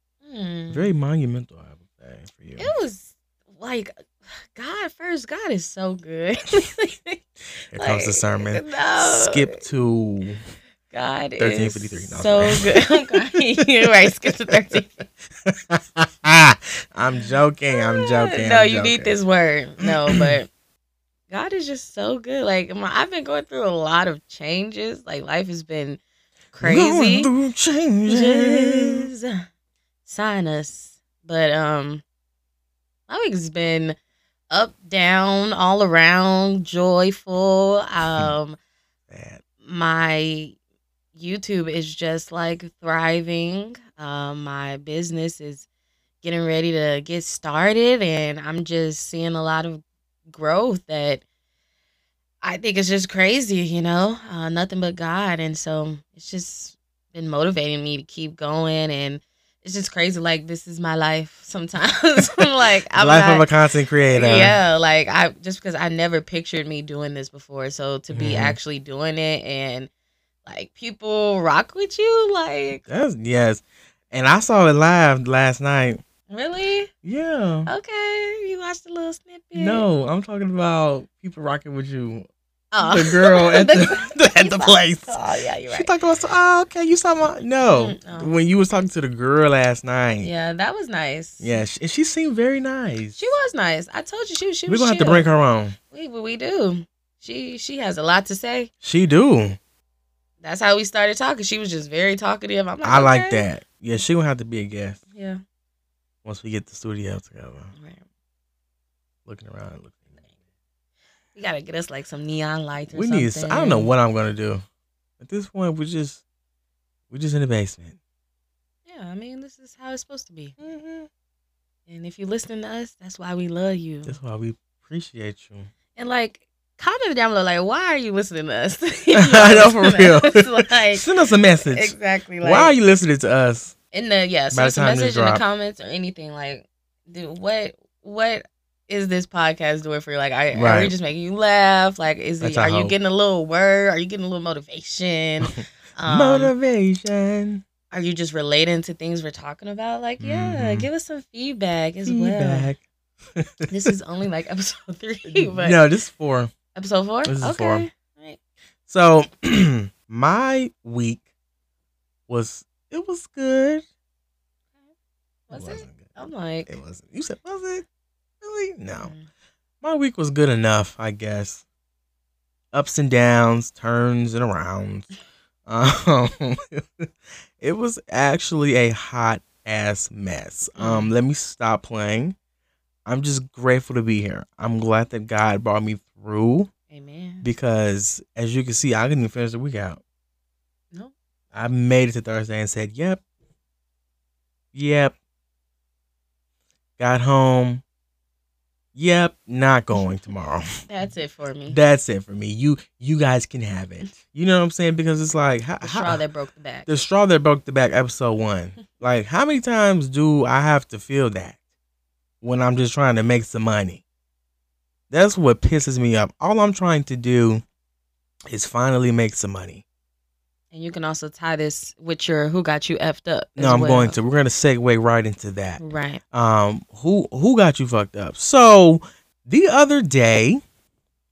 Hmm. Very monumental, I would say, for you. It was like God first. God is so good. Here comes the sermon. No. Skip to. God 1353. is No, so good. I'm. You're right. Skip to 13. I'm joking. I'm joking. No, I'm you need this word. No, but God is just so good. Like I've been going through a lot of changes. Like life has been crazy. Going through changes. Changes. Sinus. But um my week's been up, down, all around, joyful. Um my YouTube is just like thriving. Um, my business is getting ready to get started, and I'm just seeing a lot of growth that I think is just crazy, you know, uh, nothing but God. And so it's just been motivating me to keep going. And it's just crazy. Like, this is my life sometimes. I'm like, I'm Life not, of a content creator. yeah, like I just because I never pictured me doing this before. So to be Mhm. actually doing it and like people rock with you, like That's yes. And I saw it live last night. really? Yeah. Okay, you watched a little snippet. No, I'm talking about people rocking with you. Oh. The girl at the, at the place. Oh yeah, you're right. She talked about oh okay, you saw my no. Oh. When you was talking to the girl last night. Yeah, that was nice. Yeah, she, and she seemed very nice. she was nice. I told you she was. She We're gonna have to bring her on. We we do. She she has a lot to say. She do. That's how we started talking. She was just very talkative. I'm like, I like that. Yeah, she gonna have to be a guest Yeah. once we get the studio together. Right. Looking around, looking. You gotta get us like some neon lights. We need. Something. I don't know what I'm gonna do. At this point, we just we just in the basement. Yeah, I mean, this is how it's supposed to be. Mm-hmm. And if you're listening to us, that's why we love you. That's why we appreciate you. And like, comment down below, like, why are you listening to us? I know for real. like, Send us a message. exactly. Like, why are you listening to us? in the yeah, send the a message in the comments or anything. Like, dude, what what is this podcast doing for you? Like, are, are we just making you laugh? Like, is it? Are you getting a little word? Are you getting a little motivation? Um, Motivation. are you just relating to things we're talking about? Like, yeah, Mhm. give us some feedback as well. This is only like episode three, but no, this is four. episode four. This is okay. four. Right. So my week was it was good. Was it? wasn't good. I'm like, It wasn't. You said was it? Really? No. mm, My week was good enough, I guess. Ups and downs, turns and arounds. Um, it was actually a hot ass mess. Um, let me stop playing. I'm just grateful to be here. I'm glad that God brought me through Amen. because, as you can see, I didn't even finish the week out. No. I made it to Thursday and said, "Yep, yep." Got home. Yep, not going tomorrow. That's it for me. That's it for me. You you guys can have it. You know what I'm saying? Because it's like how, the how- straw that broke the back. the straw that broke the back. Episode one. Like how many times do I have to feel that when I'm just trying to make some money? That's what pisses me off. All I'm trying to do is finally make some money. And you can also tie this with your who got you effed up. No, I'm well. going to. We're gonna segue right into that. Right. Um, who who got you fucked up? So the other day,